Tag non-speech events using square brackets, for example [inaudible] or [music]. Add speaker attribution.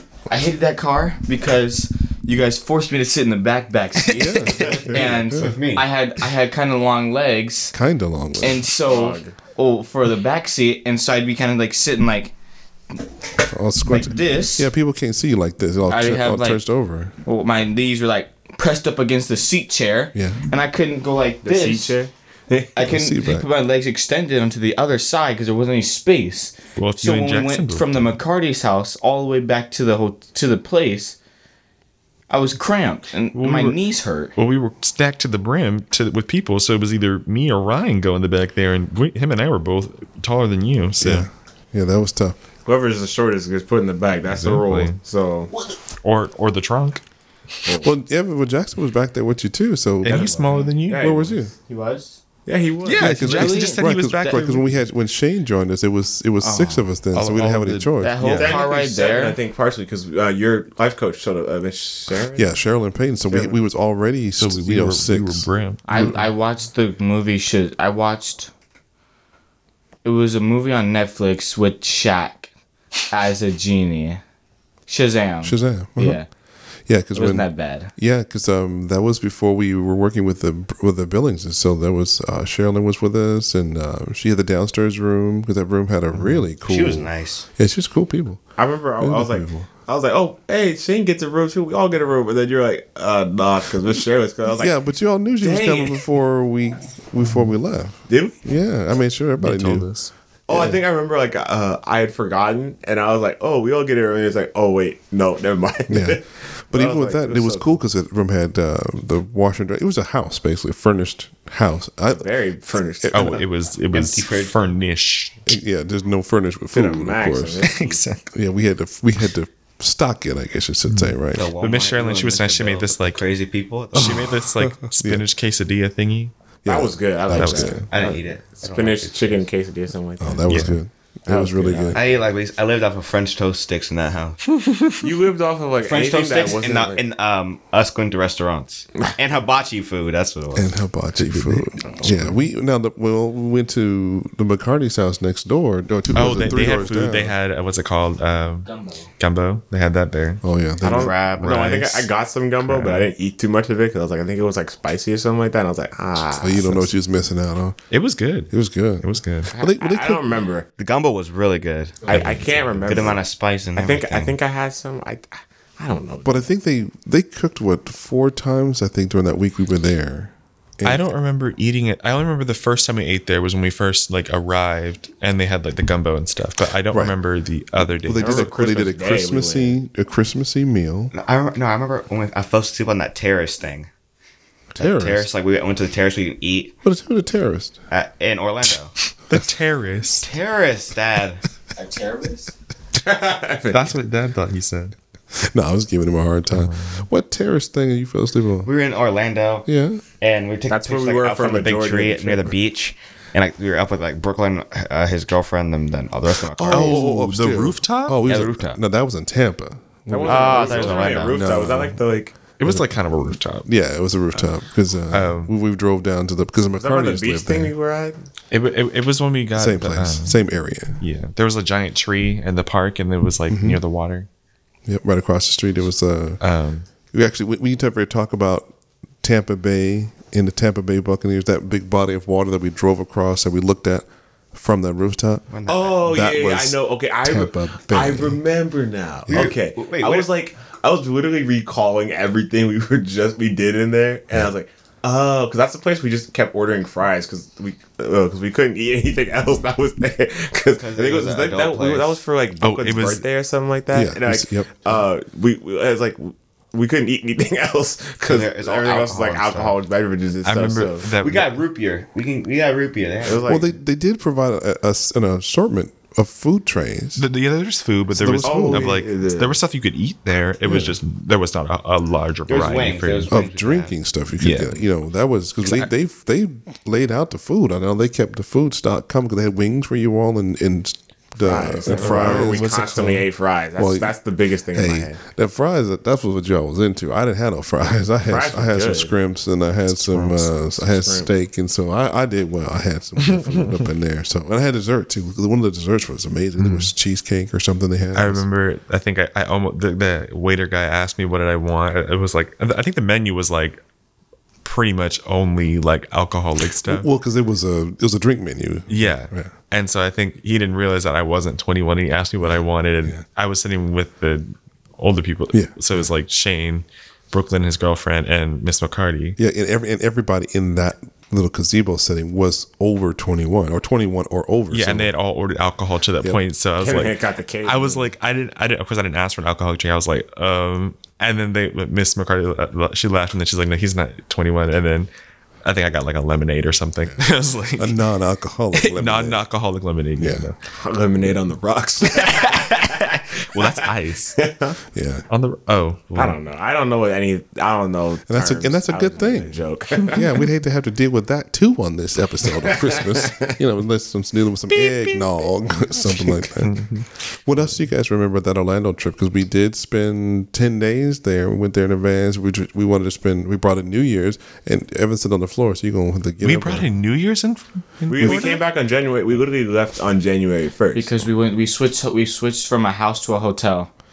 Speaker 1: I hated that car because you guys forced me to sit in the back back
Speaker 2: [laughs]
Speaker 1: seat, and
Speaker 3: With
Speaker 2: me.
Speaker 1: I had I had kind of long legs,
Speaker 3: Kind of long way.
Speaker 1: and so oh for the back seat, and so I'd be kind of like sitting like
Speaker 3: all
Speaker 1: like
Speaker 3: squinted.
Speaker 1: this.
Speaker 3: yeah, people can't see you like this. All,
Speaker 1: I
Speaker 3: tur-
Speaker 1: have,
Speaker 3: all
Speaker 1: like-
Speaker 3: turched over.
Speaker 1: Well, my knees were like pressed up against the seat chair,
Speaker 3: Yeah.
Speaker 1: and I couldn't go like this.
Speaker 4: seat chair.
Speaker 5: [laughs]
Speaker 1: I
Speaker 3: seat
Speaker 1: couldn't
Speaker 3: back.
Speaker 1: put my legs extended onto the other side because there wasn't any space.
Speaker 5: Well, if
Speaker 1: So
Speaker 5: you
Speaker 1: when we
Speaker 5: inject
Speaker 1: went from the McCarty's house all the way back to the ho- to the place, I was cramped and
Speaker 5: we
Speaker 1: my
Speaker 5: were-
Speaker 1: knees hurt.
Speaker 5: Well, we were stacked to the brim to, with people, so it was either me or Ryan going the back there, and we, him and I were both taller than you. So,
Speaker 3: Yeah. Yeah, that was tough.
Speaker 4: Whoever's the shortest gets put in the back. That's the rule.
Speaker 5: Exactly.
Speaker 4: So
Speaker 5: or or the trunk,
Speaker 3: Well, yeah, but Jackson was back there with you too. So
Speaker 5: and he's smaller than you.
Speaker 4: Yeah.
Speaker 3: where was you?
Speaker 1: He was.
Speaker 4: yeah, he was.
Speaker 5: Yeah,
Speaker 3: because
Speaker 5: Jackson just said he was back there. Oh.
Speaker 3: because when we had when Shane joined us, it was it was six of us then, so
Speaker 5: All-
Speaker 3: we didn't
Speaker 5: all
Speaker 3: have any
Speaker 5: the-
Speaker 3: choice.
Speaker 1: That whole
Speaker 5: Yeah.
Speaker 1: car
Speaker 4: Technically
Speaker 1: right
Speaker 4: seven,
Speaker 1: there.
Speaker 4: I think partially because uh, your life coach showed up. Uh, Miss Sharon.
Speaker 3: Yeah, Cheryl and Peyton. So we, we was already
Speaker 5: So
Speaker 3: you
Speaker 5: we
Speaker 3: know,
Speaker 5: were,
Speaker 3: six.
Speaker 5: we were brim.
Speaker 1: I, I watched the movie. Should I watched? It was a movie on Netflix with Shaq as a genie. Shazam.
Speaker 3: Shazam. Uh-huh.
Speaker 1: Yeah,
Speaker 3: yeah, because
Speaker 1: it wasn't
Speaker 3: when
Speaker 1: that bad.
Speaker 3: yeah, because um that was before we were working with the with the Billings, and so there was uh, Sherilyn was with us, and uh, she had the downstairs room because that room had a
Speaker 4: Mm-hmm.
Speaker 3: really cool.
Speaker 2: She was nice.
Speaker 3: Yeah, she was cool people.
Speaker 4: I remember I, I was like,
Speaker 3: Beautiful.
Speaker 4: I was like, oh, hey, Shane gets a room too. We all get a room, but then you're like, uh, nah, because Miss Sharon was. Cause I was like,
Speaker 3: yeah, but you all knew she was
Speaker 4: dang
Speaker 3: coming
Speaker 4: it.
Speaker 3: before we before we left.
Speaker 4: did we?
Speaker 3: Yeah, I mean, sure, everybody knew.
Speaker 5: us.
Speaker 4: Oh, I think I remember like uh, I had forgotten, and I was like, oh, we all get it, and it's like, oh wait, no, never mind. [laughs]
Speaker 3: Yeah. But
Speaker 4: I
Speaker 3: even
Speaker 4: was
Speaker 3: with
Speaker 4: like,
Speaker 3: that, it was
Speaker 4: so
Speaker 3: cool because the room had uh, the washer and dryer. It was a house, basically, a furnished house. I,
Speaker 4: Very furnished.
Speaker 5: Oh, it was it was
Speaker 2: Empty
Speaker 3: [laughs]
Speaker 2: fridge.
Speaker 5: furnished.
Speaker 3: yeah, there's no furnished with food,
Speaker 4: Did a
Speaker 3: of
Speaker 4: max of
Speaker 3: course.
Speaker 4: it.
Speaker 5: exactly.
Speaker 3: Yeah, we had to we had to stock it. I guess you should say, right?
Speaker 5: But Miss Sherilyn, she was nice. She made this like
Speaker 2: crazy people.
Speaker 5: [laughs] she made this
Speaker 3: [laughs]
Speaker 5: like spinach quesadilla thingy.
Speaker 3: Yeah.
Speaker 4: That was good. I
Speaker 3: That
Speaker 4: like
Speaker 3: was
Speaker 4: that.
Speaker 3: good.
Speaker 2: I didn't eat it. I don't
Speaker 4: Spinach
Speaker 2: like it.
Speaker 4: chicken quesadilla, something like
Speaker 3: Oh,
Speaker 4: that.
Speaker 3: that was
Speaker 5: Yeah.
Speaker 3: good. That
Speaker 4: That
Speaker 3: was
Speaker 4: was
Speaker 3: really
Speaker 4: good.
Speaker 3: good.
Speaker 2: I ate like basi- I lived off of French toast sticks in that house.
Speaker 4: you lived off of like
Speaker 2: French
Speaker 4: anything
Speaker 2: toast
Speaker 4: that
Speaker 2: sticks
Speaker 4: wasn't
Speaker 2: and, uh,
Speaker 4: like,
Speaker 2: and um, [laughs] us going to restaurants and hibachi food. That's what it was.
Speaker 3: and hibachi food. Yeah, we now the, well we went to the McCarty's house next door. No, two
Speaker 5: Oh,
Speaker 3: doors-
Speaker 5: they,
Speaker 3: three
Speaker 5: they had
Speaker 3: doors
Speaker 5: food.
Speaker 3: down.
Speaker 5: They had uh, what's it called? Um,
Speaker 1: Gumbo.
Speaker 5: gumbo. They had that there.
Speaker 3: Oh yeah, they
Speaker 4: I don't.
Speaker 2: crab,
Speaker 4: no, I think I, I got some gumbo, but I didn't eat too much of it because I was like, I think it was like spicy or something like that. And I was like, ah,
Speaker 3: oh, you don't know what you was missing out on.
Speaker 5: It was good.
Speaker 3: It was good.
Speaker 5: It was good.
Speaker 3: Well, they, well, they
Speaker 4: I, I
Speaker 3: cooked-
Speaker 4: don't remember.
Speaker 2: The gumbo was really good.
Speaker 4: I, I can't remember.
Speaker 2: Good amount of spice and
Speaker 4: I think
Speaker 2: everything.
Speaker 4: I think I had some. I I don't know.
Speaker 3: But I think they they cooked what four times I think during that week we were there.
Speaker 5: I don't remember eating it. I only remember the first time we ate there was when we first like arrived and they had like the gumbo and stuff. But I don't remember the other day.
Speaker 3: Well, they did,
Speaker 4: remember
Speaker 3: a, well, they did a
Speaker 4: Christmas Day we
Speaker 3: Christmassy a Christmassy meal.
Speaker 2: No, I rem- no, I remember when I fell asleep on that terrace thing.
Speaker 3: Terrorist.
Speaker 2: Terrace, like we went to the terrace we can eat
Speaker 3: But it's who the [laughs] terrorist?
Speaker 2: at, in [laughs] Orlando.
Speaker 5: the terrace.
Speaker 2: terrace, Dad.
Speaker 1: A terrorist.
Speaker 5: That's what Dad thought he said.
Speaker 3: No, I was giving him a hard time. What terrorist thing you fell asleep on?
Speaker 2: We were in Orlando.
Speaker 3: Yeah.
Speaker 2: and we were taking
Speaker 4: That's where
Speaker 2: pictures,
Speaker 4: we
Speaker 2: like,
Speaker 4: were
Speaker 2: up
Speaker 4: for a
Speaker 2: from the big
Speaker 4: majority of
Speaker 2: tree
Speaker 4: the
Speaker 2: near the beach, and like we were up with like Brooklyn, uh, his girlfriend, and then all the rest of my car.
Speaker 3: Oh,
Speaker 5: the rooftop?
Speaker 3: Oh, we
Speaker 2: Yeah,
Speaker 3: was
Speaker 2: the
Speaker 3: at-
Speaker 2: rooftop.
Speaker 3: No, that was in Tampa.
Speaker 4: That wasn't,
Speaker 2: Ah,
Speaker 4: that
Speaker 2: that
Speaker 4: wasn't
Speaker 2: was the
Speaker 4: really a
Speaker 2: lineup.
Speaker 4: rooftop.
Speaker 3: No.
Speaker 4: Was that like the like?
Speaker 5: It was like kind of a rooftop.
Speaker 3: Yeah, it was a rooftop because uh,
Speaker 5: Oh.
Speaker 3: we, we drove down to the because the
Speaker 4: Um, Was that where the
Speaker 3: McCartys
Speaker 4: beach
Speaker 3: lived
Speaker 4: thing Uh-huh. we
Speaker 3: there.
Speaker 4: were at?
Speaker 5: It, wa- it, it was when we got
Speaker 3: Same
Speaker 5: the,
Speaker 3: place,
Speaker 5: um,
Speaker 3: same area.
Speaker 5: yeah, there was a giant tree in the park, and it was like near the water.
Speaker 3: Yep, right across the street. It was uh,
Speaker 5: Um,
Speaker 3: We actually we, we need to ever talk about Tampa Bay and the Tampa Bay Buccaneers. That big body of water that we drove across that we looked at from that rooftop.
Speaker 4: Oh
Speaker 3: That
Speaker 4: yeah, yeah,
Speaker 3: was
Speaker 4: I know. Okay, I re-
Speaker 3: Tampa Bay.
Speaker 4: I remember now. Okay,
Speaker 2: wait,
Speaker 4: I
Speaker 2: wait.
Speaker 4: was like, I was literally recalling everything we [laughs] were just we did in there, and I was like, oh, because that's the place we just kept ordering fries because we because we couldn't eat [laughs] anything else that was there because I think
Speaker 2: it
Speaker 4: it was,
Speaker 2: was an
Speaker 4: like,
Speaker 2: adult
Speaker 4: that, we were- that
Speaker 2: place.
Speaker 4: was for like
Speaker 5: Oh,
Speaker 4: Brooklyn's
Speaker 5: it was-
Speaker 4: birthday or something like that.
Speaker 3: Yeah,
Speaker 4: and like,
Speaker 3: it's- yep.
Speaker 4: uh, we, we I was like. We couldn't eat anything [laughs] else because
Speaker 2: There is
Speaker 4: everything
Speaker 2: all
Speaker 4: else is like
Speaker 2: alcohol
Speaker 4: alcoholic beverages and
Speaker 5: I
Speaker 4: stuff.
Speaker 5: remember
Speaker 4: so.
Speaker 5: that
Speaker 2: we got root beer. We can. We got root beer. They
Speaker 4: it was
Speaker 2: had-
Speaker 4: like,
Speaker 3: well, they they did provide a, a- an assortment of food trays.
Speaker 5: The, the, yeah, there's food, but there
Speaker 3: There
Speaker 5: was,
Speaker 3: was
Speaker 5: food
Speaker 3: food.
Speaker 5: of like
Speaker 4: Yeah, yeah.
Speaker 5: there was stuff you could eat there. It was just there was not a, a larger
Speaker 2: There was
Speaker 5: variety
Speaker 2: wings,
Speaker 5: of food.
Speaker 2: there was-
Speaker 3: of drinking stuff you could
Speaker 5: Yeah.
Speaker 3: get. You know, that was because they, they they laid out the food. I know they kept the food stock coming because they had wings for you all and and the that
Speaker 4: I remember "Oh, we
Speaker 3: fries. What's it
Speaker 4: constantly
Speaker 3: called?
Speaker 4: ate fries. That's,
Speaker 3: Well,
Speaker 4: that's the biggest thing in my
Speaker 3: Hey,
Speaker 4: head.
Speaker 3: that fries. That's what Joe was into. I didn't have no fries. [laughs] I had
Speaker 4: Fries
Speaker 3: I had
Speaker 4: were
Speaker 3: some scrimps and I had some uh, I had steak and so I, I did well. I had some good food up in there. So and I had dessert too. One of the desserts was amazing. There was cheesecake or something they had.
Speaker 5: Mm. I remember. I think I, I almost the, the waiter guy asked me what did I want. It was like I think the menu was like pretty much only like alcoholic stuff.
Speaker 3: Well, because it was a it was a drink menu.
Speaker 5: yeah. And so I think he didn't realize that I wasn't 21. He asked me what I wanted, and I was sitting with the older people.
Speaker 3: Yeah.
Speaker 5: So it was like Shane, Brooklyn, his girlfriend, and Miss McCarty.
Speaker 3: Yeah, and every and everybody in that little gazebo setting was over twenty one or twenty one or over.
Speaker 5: Yeah,
Speaker 3: So
Speaker 5: and they had all ordered alcohol to that point. So I was
Speaker 4: Kevin
Speaker 5: like,
Speaker 4: had got the cake.
Speaker 5: I was like, I didn't, I didn't. Of course, I didn't ask for an alcoholic drink. I was like, um, and then they, Miss McCarty, uh, she laughed, and then she's like, no, he's not 21. And then I think I got like a lemonade or something. [laughs] I was like,
Speaker 3: a non
Speaker 5: [laughs]
Speaker 3: alcoholic
Speaker 5: non-alcoholic lemonade. Yeah.
Speaker 3: Yeah.
Speaker 5: no.
Speaker 4: Lemonade on the rocks.
Speaker 5: Well, that's ice
Speaker 3: Yeah.
Speaker 5: [laughs] on the. Oh,
Speaker 4: [laughs] I don't know. I don't know what any. I don't know. And
Speaker 3: that's a- and that's a good thing.
Speaker 4: joke.
Speaker 3: Yeah, we'd hate to have to deal with that too on this episode of Christmas.
Speaker 5: [laughs]
Speaker 3: You know, unless I'm dealing with some eggnog, [laughs] something like that.
Speaker 5: [laughs]
Speaker 3: what else do you guys remember about that Orlando trip? Because we did spend ten days there. We went there in advance. We ju- we wanted to spend. We brought in New Year's, and Evan sat on the floor, so you're gonna have to get.
Speaker 5: we
Speaker 3: up
Speaker 5: brought
Speaker 3: there.
Speaker 5: in New Year's in. in
Speaker 4: we, we
Speaker 5: Florida?
Speaker 4: came back on January. We literally left on January first.
Speaker 1: because we went we switched we switched from a house to a hotel.